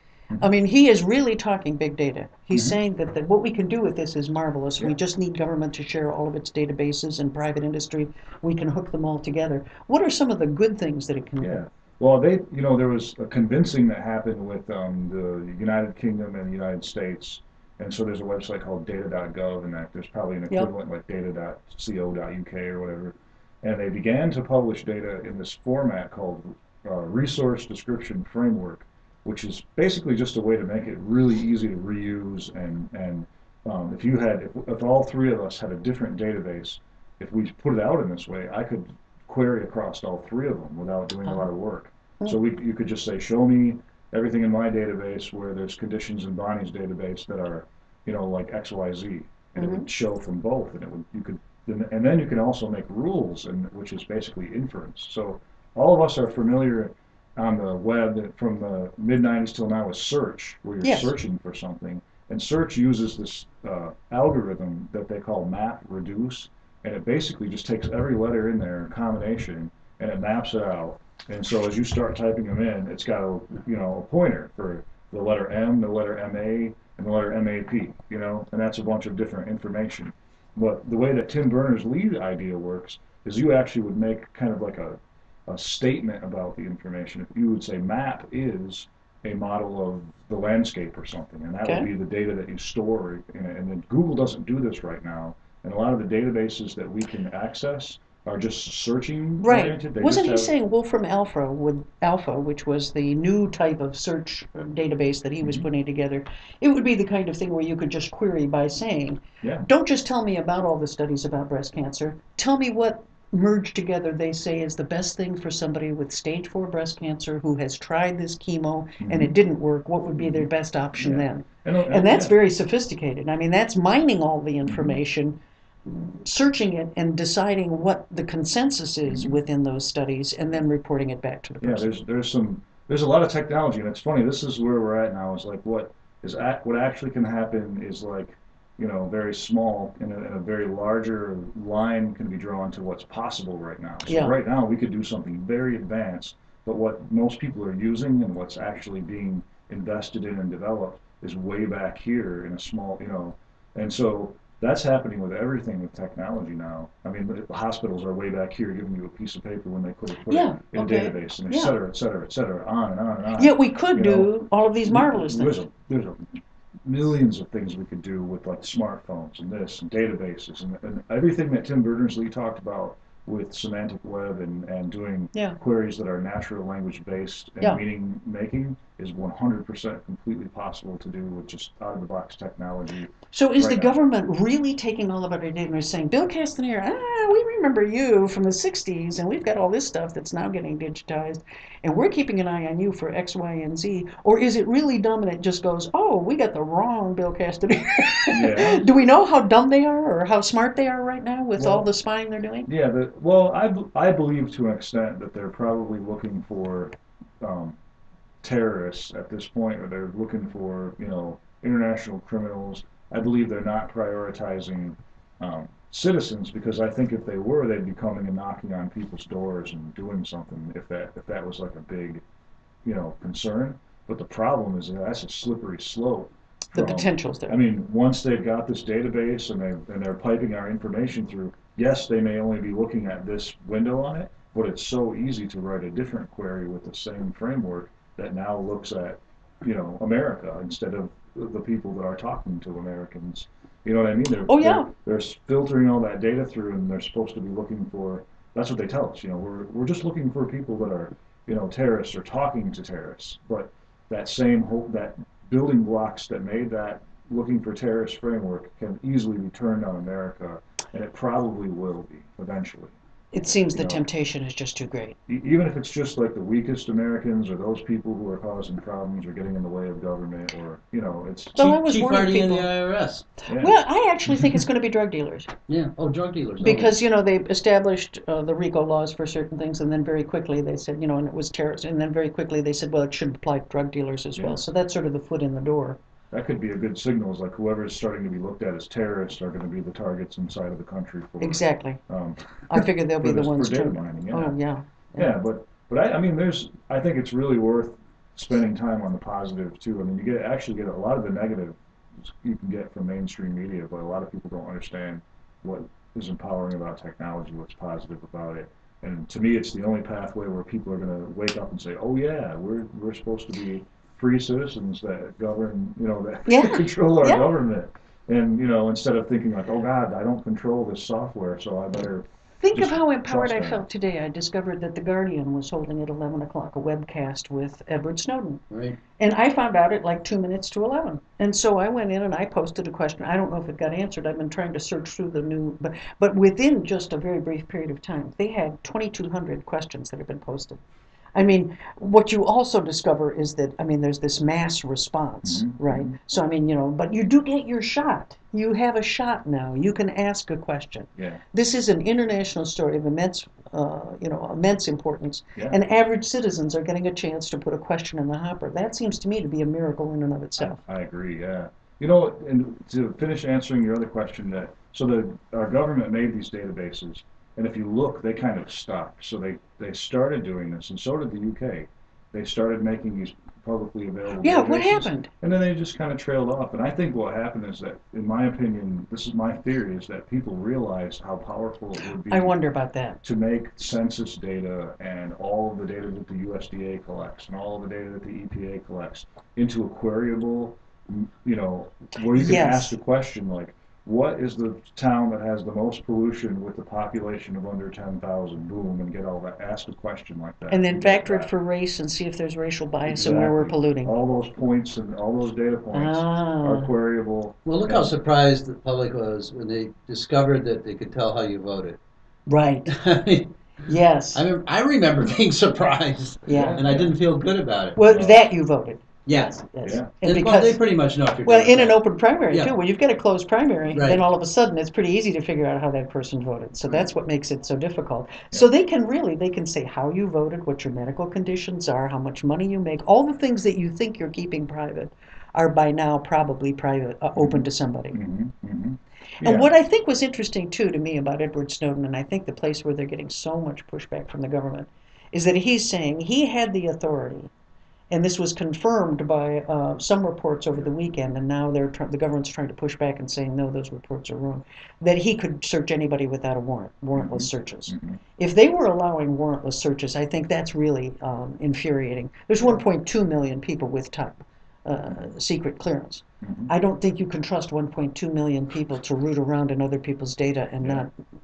I mean, he is really talking big data. He's Mhm. saying that, that what we can do with this is marvelous. We just need government to share all of its databases and private industry. We can hook them all together. What are some of the good things that it can do? Well, they, you know, there was a convincing that happened with um, the United Kingdom and the United States. And so there's a website called data.gov, and that there's probably an Yep. equivalent like data.co.uk or whatever. And they began to publish data in this format called uh, Resource Description Framework, which is basically just a way to make it really easy to reuse. And, and um, if you had, if, if all three of us had a different database, if we put it out in this way, I could query across all three of them without doing a lot of work. So we, you could just say, show me everything in my database where there's conditions in Bonnie's database that are, you know, like X, Y, Z, and it would show from both, and it would, you could, and and then you can also make rules, and which is basically inference. So all of us are familiar on the web from the mid '90s till now with search, where you're Yes. searching for something, and search uses this uh, algorithm that they call map reduce, and it basically just takes every letter in there, in combination, and it maps it out. And so as you start typing them in, it's got a you know a pointer for the letter M, the letter MA, and the letter MAP. You know, and that's a bunch of different information. But the way that Tim Berners-Lee idea works is you actually would make kind of like a a statement about the information. If you would say map is a model of the landscape or something, and that Okay. would be the data that you store in it. And then Google doesn't do this right now, and a lot of the databases that we can access are just searching Right. oriented. They Wasn't he have- saying Wolfram Alpha would Alpha, which was the new type of search uh, database that he was Mhm. putting together, it would be the kind of thing where you could just query by saying, Yeah. "Don't just tell me about all the studies about breast cancer. Tell me what merged together they say is the best thing for somebody with stage four breast cancer who has tried this chemo and it didn't work. What would be their best option Mm-hmm. Yeah. then?" And, And that's yeah. very sophisticated. I mean, that's mining all Mm-hmm. the information, searching it, and deciding what the consensus is within those studies, and then reporting it back to the Mm-hmm. Yeah, there's there's some there's a lot of technology, and it's funny. This is where we're at now. Is like what is act, what actually can happen is like you know very small, and a, and a very larger line can be drawn to what's possible right now. So Yeah. right now we could do something very advanced, but what most people are using and what's actually being invested in and developed is way back here in a small, you know, and so that's happening with everything with technology now. I mean, the, hospitals are way back here giving you a piece of paper when they put it, put Yeah, it in okay. a database, and et Yeah. cetera, et cetera, et cetera, on and on and on. Yet we could you do know, all of these marvelous there's things. A, there's a millions of things we could do with like smartphones and this and databases and, and everything that Tim Berners-Lee talked about with semantic web and, and doing Yeah. queries that are natural language based and meaning making is 100% completely possible to do with just out of the box technology. So is the now. government really taking all of our data and saying, Bill Castanier, ah, we remember you from the 60s and we've got all this stuff that's now getting digitized and we're keeping an eye on you for X, Y, and Z? Or is it really dumb and it just goes, oh, we got the wrong Bill Castanier? Yeah. Do we know how dumb they are or how smart they are right now with all the spying they're doing? Yeah, the, well, I, I believe to an extent that they're probably looking for um, terrorists at this point, or they're looking for, you know, international criminals. I believe they're not prioritizing um, citizens because I think if they were, they'd be coming and knocking on people's doors and doing something if that if that was like a big, you know, concern. But the problem is that that's a slippery slope. The from- potential's there. I mean, once they've got this database and they and they're piping our information through, yes, they may only be looking at this window on it, but it's so easy to write a different query with the same framework that now looks at, you know, America instead of the people that are talking to Americans. You know what I mean? They're, Oh, yeah. They're, they're filtering all that data through, and they're supposed to be looking for. That's what they tell us. You know, we're we're just looking for people that are, you know, terrorists or talking to terrorists. But that same hope, that building blocks that made that looking for terrorist framework can easily be turned on America, and it probably will be eventually. It seems the know. temptation is just too great. Even if it's just like the weakest Americans or those people who are causing problems or getting in the way of government or, you know, it's, Well, I was Tea warning Party and the IRS. yeah. Well, I actually think it's going to be drug dealers. Yeah. Oh, drug dealers. Because, you know, they established uh, the RICO laws for certain things, and then very quickly they said, you know, and it was terrorist, and then very quickly they said, well, it should apply to drug dealers as Yeah. well. So that's sort of the foot in the door. That could be a good signal, is like whoever's starting to be looked at as terrorists are gonna be the targets inside of the country for. Exactly. um, I figure they'll be the this- ones For data mining, yeah. Oh, yeah. Yeah, but, but I, I mean, there's, I think it's really worth spending time on the positive too. I mean, you get, actually get a lot of the negative you can get from mainstream media, but a lot of people don't understand what is empowering about technology, what's positive about it. And to me, it's the only pathway where people are gonna wake up and say, oh yeah, we're, we're supposed to be free citizens that govern, you know, that Yeah, control our yeah. government. And, you know, instead of thinking like, oh God, I don't control this software, so I better Think of how empowered I felt today. I discovered that The Guardian was holding at 11 o'clock a webcast with Edward Snowden. Right. And I found out at like two minutes to 11. And so I went in and I posted a question. I don't know if it got answered. I've been trying to search through the new, but, but within just a very brief period of time, they had 2,200 questions that have been posted. I mean, what you also discover is that, I mean, there's this mass response, Mhm, right? So, I mean, you know, but you do get your shot. You have a shot now. You can ask a question. Yeah, This is an international story of immense, uh, you know, immense importance. yeah. And average citizens are getting a chance to put a question in the hopper. That seems to me to be a miracle in and of itself. I agree, yeah. You know, and to finish answering your other question, that, so the, our government made these databases, and if you look, they kind of stopped. So they, they started doing this, and so did the UK. They started making these publicly available Yeah, what happened? And then they just kind of trailed off. And I think what happened is that, in my opinion, this is my theory, is that people realized how powerful it would be I wonder about that. to make census data and all of the data that the USDA collects and all of the data that the EPA collects into a queryable, you know, where you can Yes. ask a question like, what is the town that has the most pollution with the population of under 10,000? Boom, and get all that. Ask a question like that. And then factor it for race and see if there's racial bias in where we're polluting. All those points and all those data points are Ah, queryable. Well, look how surprised the public was when they discovered that they could tell how you voted. right. I mean, Yes. I, mem- I remember being surprised, Yeah. and I didn't feel good about it. Well, Yeah. that you voted. Yes. Yes. Yeah. And And, well, they because, pretty much know if you're well, in an bad. open primary Yeah. too, when you've got a closed primary, Right. then all of a sudden it's pretty easy to figure out how that person voted. So that's what makes it so difficult. So they can really, they can say how you voted, what your medical conditions are, how much money you make, all the things that you think you're keeping private are by now probably private, uh, open to somebody. hmm hmm And what I think was interesting too to me about Edward Snowden, and I think the place where they're getting so much pushback from the government, is that he's saying he had the authority, and this was confirmed by uh, some reports over the weekend, and now they're the government's trying to push back and saying no, those reports are wrong, that he could search anybody without a warrant, warrantless searches. Mhm. If they were allowing warrantless searches, I think that's really um, infuriating. There's 1.2 million people with top uh, secret clearance. Mhm. I don't think you can trust 1.2 million people to root around in other people's data and Yeah. not